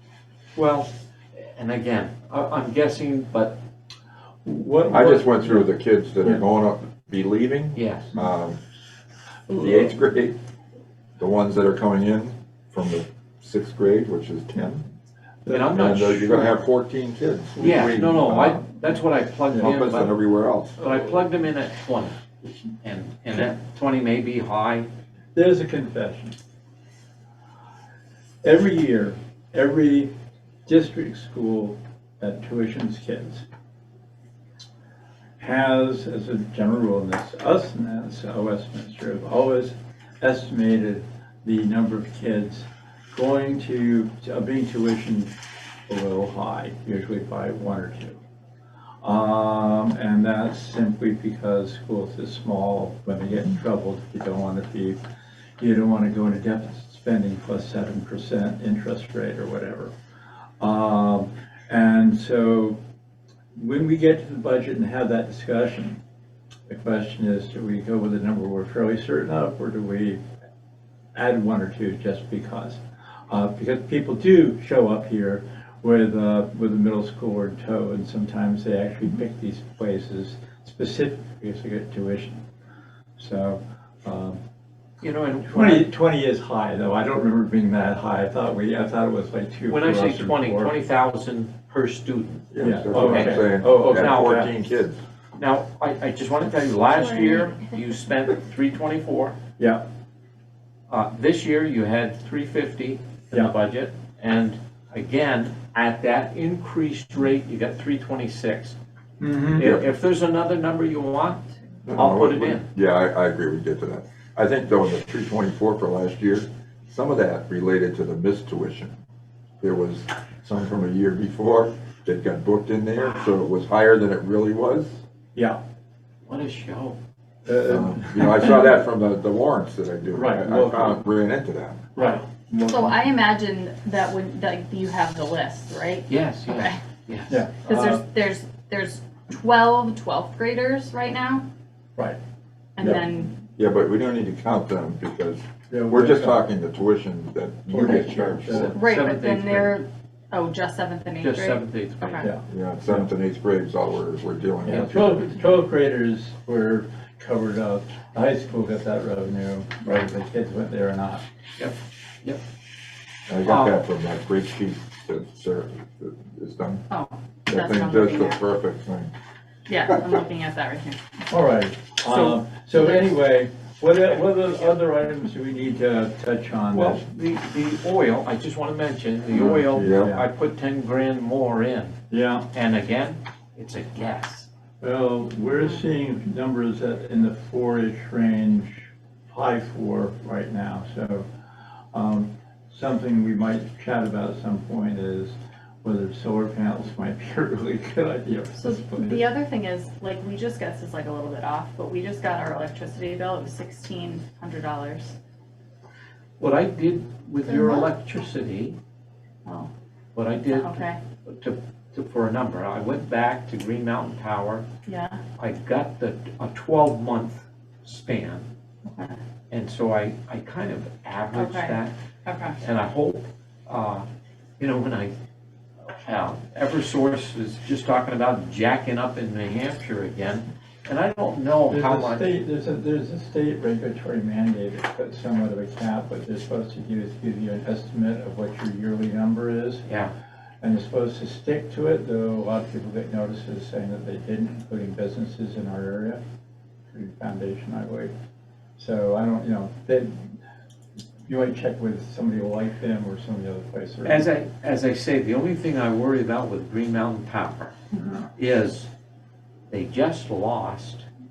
well, and again, I, I'm guessing, but What? I what- just went through the kids that Yeah. are going up, be leaving, yes, um, the eighth grade, the ones that are coming in from the sixth grade, which is ten. and I'm not And uh, sure. you're gonna have fourteen kids. Yeah, between, no, no, I, uh, that's what I plugged in, Compass and but, everywhere else. but I plugged them in at twenty, and, and that twenty may be high, There's a confession. Every year, every district school that tuitions kids has, as a general rule, and that's us and that's Westminster, have always estimated the number of kids going to, uh, being tuitioned a little high, usually by one or two. Um, and that's simply because schools are small, when they get in trouble, you don't want to be, you don't want to go into deficit spending plus seven percent interest rate or whatever. Um, and so when we get to the budget and have that discussion, the question is, do we go with a number we're fairly certain of, or do we add one or two just because? Uh, because people do show up here with, uh, with a middle schooler in tow, and sometimes they actually pick these places specifically to get tuition. So, um, you know, and. when I- 20, 20 is high, though. I don't remember being that high. I thought we, I thought it was like two. When I for say us and 20, four. 20,000 per student. Yes, Yeah. that's what I'm Okay. saying. Oh, okay. Yeah, Now- Fourteen kids. Now, I, I just want to tell you, last year, you spent 324. Yeah, Uh, This year, you had 350 in the Yeah. budget. And again, at that increased rate, you got 326. If, mhm. if there's another number you want, No, I'll no, put we- it we- in. Yeah, I, I agree, we get to that. I think though, in the three twenty-four for last year, some of that related to the missed tuition. There was some from a year before that got booked in there, so it was higher than it really was. yeah. What a show. Uh, Um, You know, I saw that from the, the warrants that I do. Right, I- I well- found, ran into that. Right. So I imagine that would, like, you have the list, right? Yes, Okay, yes, yes. Yeah. because uh, there's, there's, there's 12 12th graders right now, Right. and Yeah. then, Yeah, but we don't need to count them because Yeah, we're just yeah. talking the tuition that you get charged for. right, Seventh, but eighth then grade. they're, oh, just 7th and 8th grade? Just seventh, eighth grade. Okay. Yeah, seventh and eighth grades, all we're, we're dealing Yeah, with. 12, 12 graders were covered up. The High school got that revenue, whether the kids went there or not. I got that from that great chief that Sarah is done. Oh, That that's thing what I'm does looking the at. perfect thing. Yeah, I'm looking at that right here. All right. So- Um, So anyway, what, e- what are the other items do we need to touch on? Well, the, the oil, I just want to mention, the oil, Mm-hmm. Yeah. I put 10 grand more in. Yeah. And again, it's a guess. Well, we're seeing numbers that in the four-ish range, high four right now, so, um, something we might chat about at some point is whether solar panels might be a really good idea at So this point. the other thing is, like, we just guessed is like a little bit off, but we just got our electricity bill, it was $1,600. What I did with Then your what? electricity, Oh, what I did okay, to, to, for a number, I went back to Green Mountain Power, yeah, I got the, a twelve month span. Okay. And so I, I kind of averaged Okay. that, okay. and I hope, uh, you know, when I, uh, Eversource is just talking about jacking up in New Hampshire again, and I don't know There's how a much. state, there's a, there's a state regulatory mandate, it's put somewhat of a cap, what they're supposed to do is give you an estimate of what your yearly number is. Yeah, And you're supposed to stick to it, though a lot of people get notices saying that they didn't, including businesses in our area, through the foundation, I believe. So I don't, you know, they, you might check with somebody like them or some of the other place. or- as I, as I say, the only thing I worry about with Green Mountain Power is they just lost